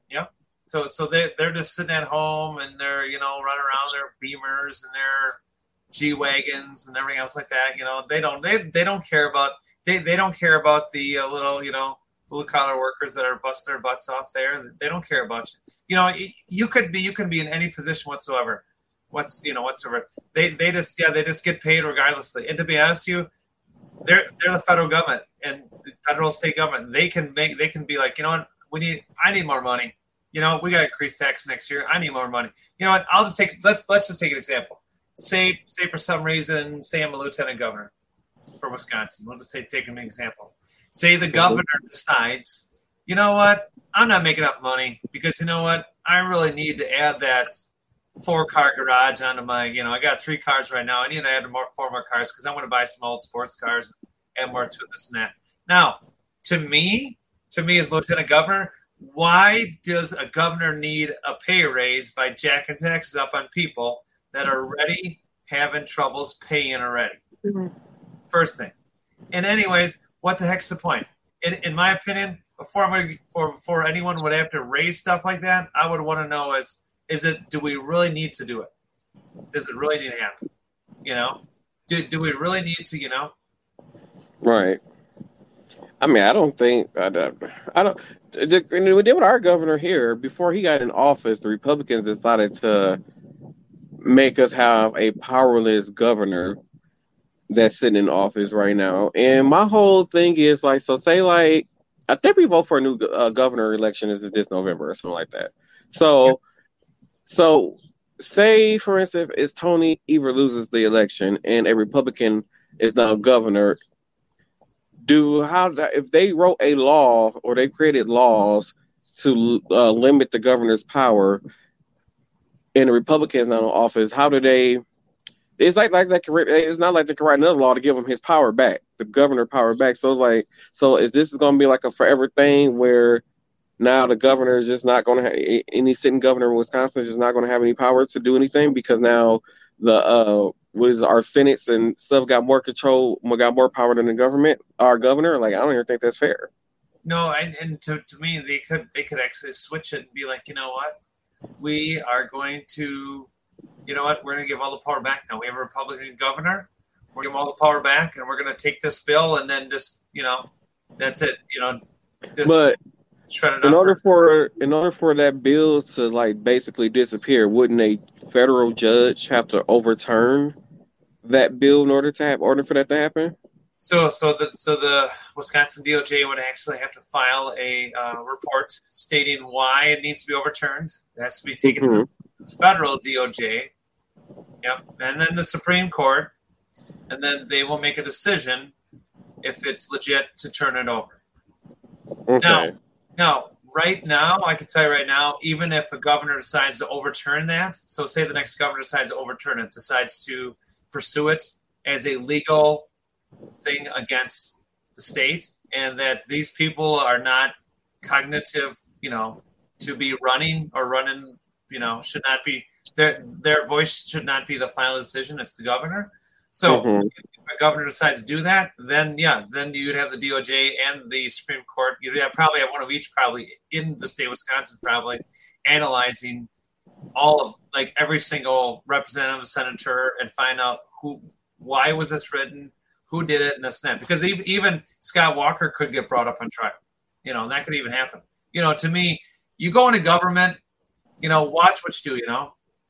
Yep. So, so they they're just sitting at home and they're you know running around their Beamers and their G wagons and everything else like that. You know, they don't they they don't care about they they don't care about the uh, little you know blue collar workers that are busting their butts off there. They don't care about you. You know, you could be you can be in any position whatsoever. What's you know whatsoever. They they just yeah they just get paid regardlessly. And to be honest, you they're they're the federal government and federal state government. They can make they can be like you know what we need I need more money. You know we got to increase tax next year. I need more money. You know what? I'll just take let's let's just take an example. Say say for some reason say I'm a lieutenant governor for Wisconsin. We'll just take take an example Say the mm-hmm. governor decides, you know what, I'm not making enough money because you know what, I really need to add that four car garage onto my, you know, I got three cars right now. I need to add more four more cars because I want to buy some old sports cars and more to this and that. Now, to me, to me as lieutenant governor, why does a governor need a pay raise by jacking taxes up on people that are already having troubles paying already? Mm-hmm. First thing. And anyways, what the heck's the point? In, in my opinion, before before before anyone would have to raise stuff like that, I would want to know is is it do we really need to do it? Does it really need to happen? You know, do do we really need to? You know, right. I mean, I don't think I don't. I don't we did with our governor here before he got in office. The Republicans decided to make us have a powerless governor that's sitting in office right now. And my whole thing is like, so say like, I think we vote for a new uh, governor election is this November or something like that. So, so say for instance, if Tony Evers loses the election and a Republican is now governor, do how if they wrote a law or they created laws to uh, limit the governor's power and the Republicans now in office, how do they it's like like that. It's not like they can write another law to give him his power back, the governor power back. So it's like, so is this going to be like a forever thing where now the governor is just not going to have any sitting governor in Wisconsin is just not going to have any power to do anything because now the uh what is our senates and stuff got more control, got more power than the government, our governor. Like I don't even think that's fair. No, and, and to, to me, they could they could actually switch it and be like, you know what, we are going to you know what? We're going to give all the power back now. We have a Republican governor. We're going to give all the power back, and we're going to take this bill and then just, you know, that's it. You know, just but it in order for in order for that bill to like basically disappear, wouldn't a federal judge have to overturn that bill in order to have order for that to happen? So, so the so the Wisconsin DOJ would actually have to file a uh, report stating why it needs to be overturned. It has to be taken mm-hmm. to the federal DOJ, Yep. And then the Supreme Court, and then they will make a decision if it's legit to turn it over. Okay. Now, now, right now, I can tell you right now, even if a governor decides to overturn that, so say the next governor decides to overturn it, decides to pursue it as a legal thing against the state, and that these people are not cognitive, you know, to be running or running, you know, should not be their their voice should not be the final decision. It's the governor. So mm-hmm. A governor decides to do that, then yeah, then you'd have the DOJ and the Supreme Court. You'd have probably have one of each, probably in the state of Wisconsin, probably analyzing all of like every single representative, senator, and find out who, why was this written, who did it, and this and that. Because even Scott Walker could get brought up on trial. You know, and that could even happen. You know, to me, you go into government, you know, watch what you do. You know,